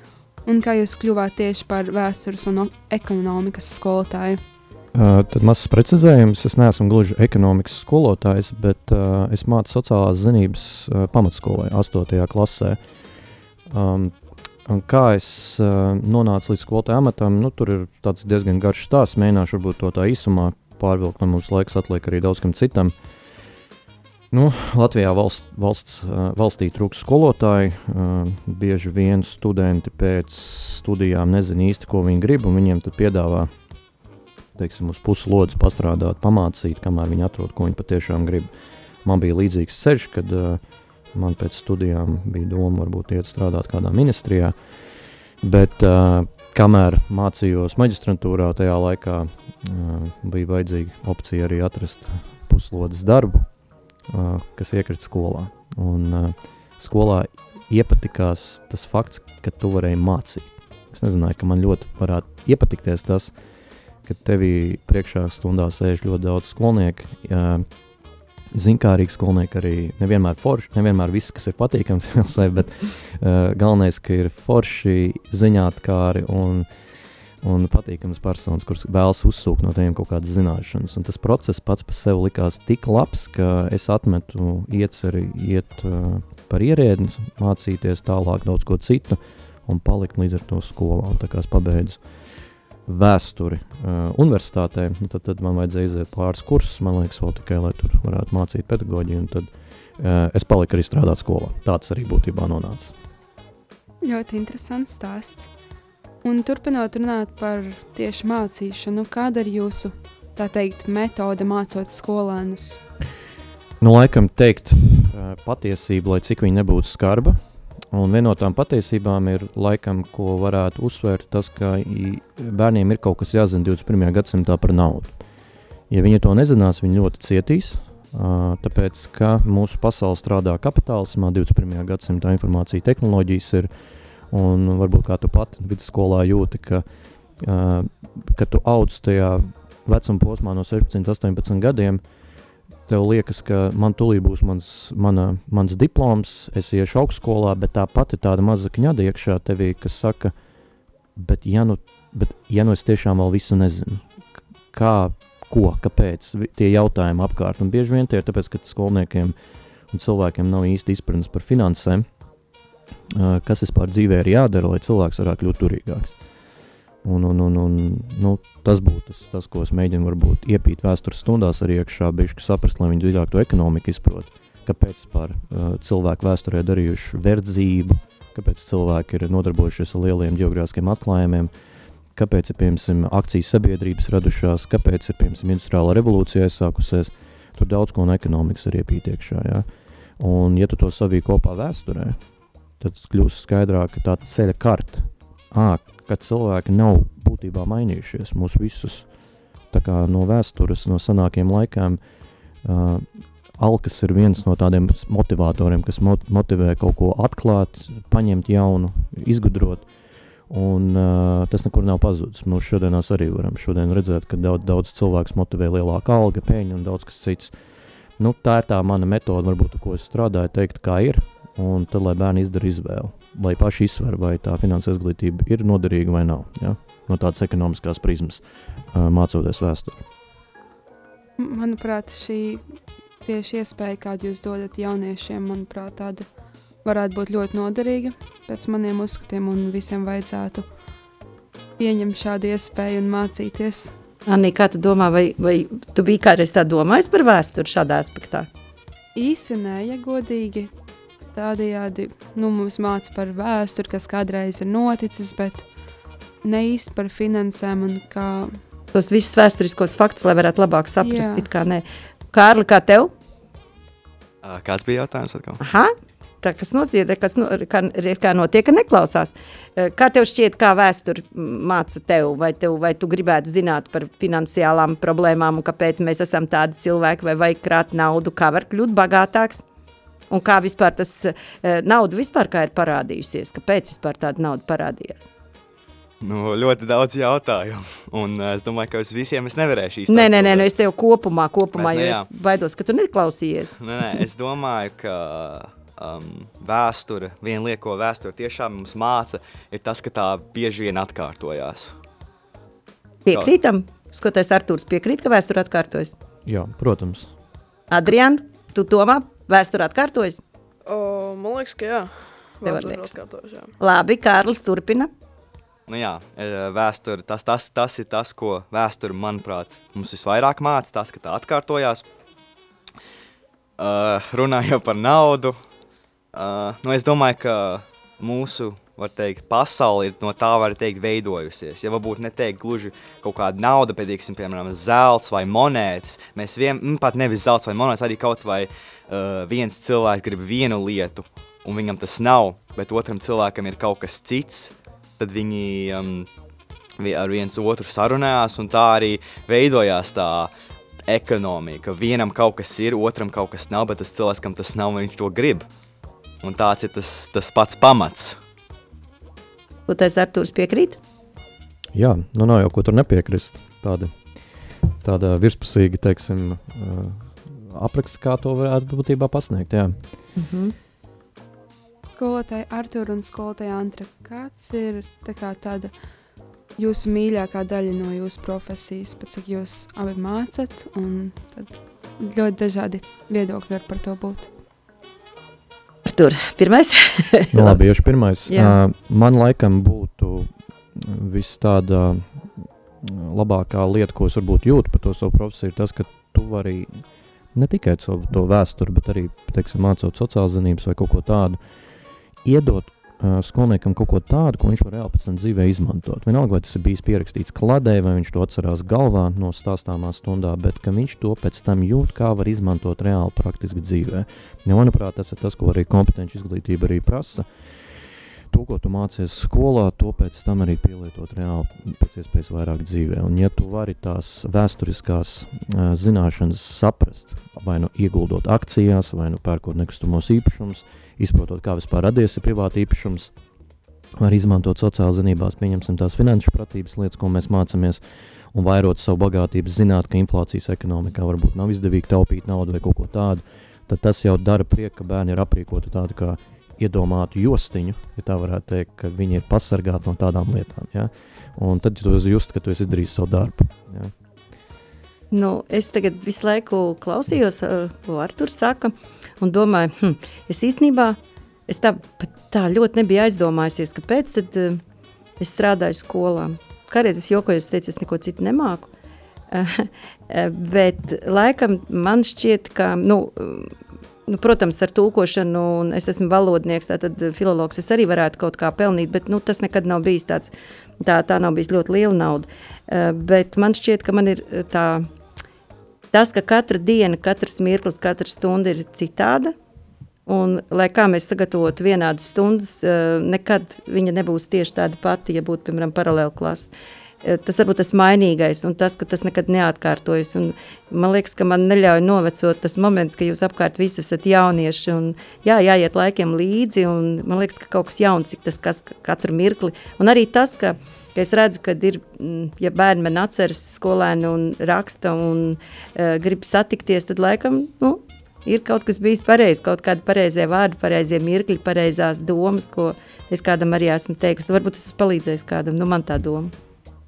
un kā jūs kļuvāt tieši par vēstures un ekonomikas skolotāju? Uh, tad mazs precizējums. Es neesmu gluži ekonomikas skolotājs, bet uh, es mācu sociālās zinības uh, pamatskolē, 8. klasē. Um, un kā es uh, nonācu līdz skolotāja amatam, nu, tur ir diezgan garš stāsts. Mēģināšu to tā īsumā pārvilkt, lai mums laiks atliek arī daudz kam citam. Nu, Latvijā valsts, valsts, uh, valstī trūks skolotāji. Uh, bieži vien studenti pēc studijām nezina īsti, ko viņi grib, un viņiem tad piedāvā teiksim, uz puslodes pastrādāt, pamācīt, kamēr viņi atrod, ko viņi patiešām grib. Man bija līdzīgs ceļš, kad uh, man pēc studijām bija doma varbūt iet strādāt kādā ministrijā, bet kamēr mācījos maģistrantūrā, tajā laikā bija vajadzīga opcija arī atrast puslodes darbu, uh, kas iekrita skolā. Un, uh, skolā iepatikās tas fakts, ka tu varēji mācīt. Es nezināju, ka man ļoti varētu iepatikties tas, uh, ka tevī priekšā stundā sēž ļoti daudz skolnieku. Zinkārīgi skolnieki arī nevienmēr forši, nevienmēr viss, kas ir patīkams, bet uh, galvenais, ka ir forši ziņātkāri un, un patīkams personas, kurš vēlas uzsūkt no tiem kaut kādas zināšanas. Un tas process pats par sevi likās tik labs, ka es atmetu ieceri iet uh, par ierēdni, mācīties tālāk daudz ko citu un palikt līdz ar to skolā. Un tā kā es pabeidzu vēsturi uh, universitātē, tad, tad man vajadzēja iziet pāris kursus, man liekas, vēl tikai, lai tur varētu mācīt pedagoģiju. Tad uh, es paliku arī strādāt skolā. Tāds arī būtībā nonāca. Ļoti interesants stāsts. Un turpinot runāt par tieši mācīšanu, kāda ir jūsu tā teikt, metode mācot skolēnus? Nu, laikam teikt patiesību, lai cik viņa nebūtu skarba, Un viena no tām patiesībām ir, laikam, ko varētu uzsvērt, tas, ka bērniem ir kaut kas jāzina 21. gadsimtā par naudu. Ja viņi to nezinās, viņi ļoti cietīs tāpēc, ka mūsu pasaule strādā kapitālismā, 21. gadsimta informācija tehnoloģijas ir, un varbūt kā tu pat vidusskolā jūti, ka, uh, ka tu audz tajā vecuma posmā no 16, 18 gadiem, tev liekas, ka man tūlīt būs mans, mana, mans diploms, es iešu augstskolā, bet tāpat ir tāda maza kņada iekšā tevī, kas saka, bet ja nu, bet ja nu es tiešām vēl visu nezinu, kā ko, kāpēc, tie jautājumi apkārt. Un bieži vien tie ir tāpēc, ka skolniekiem un cilvēkiem nav īsti izpratnes par finansēm, kas vispār dzīvē ir jādara, lai cilvēks varētu kļūt turīgāks. Un, un, un, un, nu, tas būtu tas, tas, ko es mēģinu varbūt iepīt vēstures stundās arī iekšā, bišķi saprast, lai viņi dziļāk to ekonomiku izprot. Kāpēc par uh, cilvēku vēsturē darījuši verdzību, kāpēc cilvēki ir nodarbojušies ar lieliem geogrāfiskiem atklājumiem, kāpēc ir piemēram akcijas sabiedrības radušās, kāpēc ir piemēram industriālā revolūcija aizsākusies. Tur daudz ko no ekonomikas ir iepītiekšā. Ja? Un, ja tu to savī kopā vēsturē, tad kļūst skaidrāk, ka tā ceļa karta, à, ka cilvēki nav būtībā mainījušies. Mūs visus kā, no vēstures, no senākiem laikiem, uh, alkas ir viens no tādiem motivatoriem, kas motivē kaut ko atklāt, paņemt jaunu, izgudrot. Un, uh, tas nekur nav pazudis. Mēs šodienās arī varam redzēt, ka daudz, daudz cilvēku motivē lielāka alga, peļņa un daudz kas cits. Nu, tā ir tā mana metode, varbūt, ko es strādāju, teikt, kā ir. Un tad, lai bērni izdara izvēli, lai paši izsver, vai tā finanses izglītība ir noderīga vai nav. Ja? No tādas ekonomiskās prizmas, mācoties vēsturi. Manuprāt, šī tieši iespēja, kādu jūs dodat jauniešiem, manuprāt, tāda varētu būt ļoti noderīga pēc maniem uzskatiem, un visiem vajadzētu pieņemt šādu iespēju un mācīties. Anī, kā tu domā, vai, vai tu biji kādreiz tā domājis par vēsturi šādā aspektā? Īsi nē, ja godīgi. Tādējādi nu, mums māca par vēsturi, kas kādreiz ir noticis, bet ne īsti par finansēm un kā. Tos visus vēsturiskos faktus, lai varētu labāk saprast, kā nē. Kārli, kā tev? Kāds bija jautājums atkal? Aha, tā, kas notiek, kas no, kā, kā notiek, ka neklausās. Kā tev šķiet, kā vēsture māca tev, vai, tev, vai tu gribētu zināt par finansiālām problēmām, un kāpēc mēs esam tādi cilvēki, vai vajag krāt naudu, kā var kļūt bagātāks? Un kā vispār tas eh, nauda vispār kā ir parādījusies? Kāpēc vispār tāda nauda parādījās? Nu, ļoti daudz jautājumu. Un uh, es domāju, ka uz visiem es nevarēšu īstenībā. Nē, nē, nē, nu es tev kopumā, kopumā Bet, ne, jo es baidos, ka tu neklausījies. Nē, nē, es domāju, ka um, vēsture, viena lieta, ko vēsture tiešām mums māca, ir tas, ka tā bieži vien atkārtojās. Piekrītam? Skoties, Artūrs piekrīt, ka vēsture atkārtojas? Jā, protams. Adrian, tu domā, vēsture atkārtojas? O, man liekas, ka jā. Vēsture atkārtojas, jā. Labi, Kārlis turpina. Nu jā, e, vēsture, tas, tas, tas ir tas, ko vēsture, manuprāt, mums visvairāk māca, tas, ka tā atkārtojās. Uh, runājot par naudu, Uh, nu, es domāju, ka mūsu teikt, pasaule ir no tā, var teikt, veidojusies. Ja varbūt neteikt gluži kaut kāda nauda, teiksim, piemēram, zelts vai monētas, mēs vien, nu, pat nevis zelts vai monētas, arī kaut vai uh, viens cilvēks grib vienu lietu, un viņam tas nav, bet otram cilvēkam ir kaut kas cits, tad viņi um, ar viens otru sarunājās, un tā arī veidojās tā ekonomija, ka vienam kaut kas ir, otram kaut kas nav, bet tas cilvēks, kam tas nav, viņš to grib. Un tāds ir tas, tas pats pamats. Lūtais Artūrs piekrīt? Jā, nu nav jau ko tur nepiekrist. Tāda, tāda virspusīga, teiksim, uh, apraksts, kā to varētu būtībā pasniegt, jā. Mm -hmm. Skolotāja Artūra un skolotāja Antra, kāds ir tā kā tāda jūsu mīļākā daļa no jūsu profesijas, pēc cik jūs abi mācat, un tad ļoti dažādi viedokļi var par to būt. Artur, pirmais? nu, labi, iešu pirmais. Uh, man laikam būtu viss tāda labākā lieta, ko es varbūt jūtu par to savu profesiju, ir tas, ka tu vari ne tikai savu to vēsturi, bet arī, teiksim, mācot sociālās zinības vai kaut ko tādu, iedot uh, skolniekam kaut ko tādu, ko viņš var reāli pēc tam dzīvē izmantot. Vienalga, vai tas ir bijis pierakstīts kladē, vai viņš to atcerās galvā no stāstāmā stundā, bet viņš to pēc tam jūt, kā var izmantot reāli praktiski dzīvē. Ja, manuprāt, tas ir tas, ko arī kompetenci izglītība arī prasa. to, ko tu mācies skolā, to pēc tam arī pielietot reāli pēc iespējas vairāk dzīvē. Un ja tu vari tās vēsturiskās uh, zināšanas saprast, vai nu ieguldot akcijās, vai nu pērkot nekustamos īpašumus, izprotot, kā vispār radies ir privāti īpašums, var izmantot sociālās zinībās, pieņemsim tās finanšu pratības lietas, ko mēs mācāmies, un vairot savu bagātību, zināt, ka inflācijas ekonomikā varbūt nav izdevīgi taupīt naudu vai kaut ko tādu, tad tas jau dara prieku, ka bērni ir aprīkoti tādu kā iedomātu jostiņu, ja tā varētu teikt, ka viņi ir pasargāti no tādām lietām. Ja? Un tad tu just, ka tu esi izdarījis savu darbu. Ja? Nu, es tagad visu laiku klausījos, ko Artur saka, un domāju, hm, es īstenībā es tā, tā ļoti nebiju aizdomājusies, kāpēc tad uh, es strādāju skolā. Kādreiz es jokoju, es teicu, es neko citu nemāku. Uh, bet laikam man šķiet, ka, nu, nu, protams, ar tulkošanu, un es esmu valodnieks, tātad filologs, es arī varētu kaut kā pelnīt, bet nu, tas nekad nav bijis tāds, tā, tā nav bijis ļoti liela nauda. Uh, bet man šķiet, ka man ir eh, tā, tas, ka katra diena, katrs mirklis, katra stunda ir citāda, un lai kā mēs sagatavotu vienādas stundas, uh, nekad viņa nebūs tieši tāda pati, ja būtu, piemēram, paralēla klasa. Eh, tas varbūt tas mainīgais un tas, ka tas nekad neatkārtojas. Un man liekas, ka man neļauj novecot tas moments, ka jūs apkārt visi esat jaunieši un jā, jāiet laikiem līdzi man liekas, ka kaut kas jauns ir tas kas, katru mirkli. Un arī tas, ka, ka es redzu, ka ir, mm, ja bērni man atceras skolēni un raksta un uh, grib satikties, tad laikam, nu, ir kaut kas bijis pareizs, kaut kādi pareizie vārdi, pareizie mirkļi, pareizās domas, ko es kādam arī esmu teikusi. Varbūt tas palīdzēs kādam, nu man tā doma.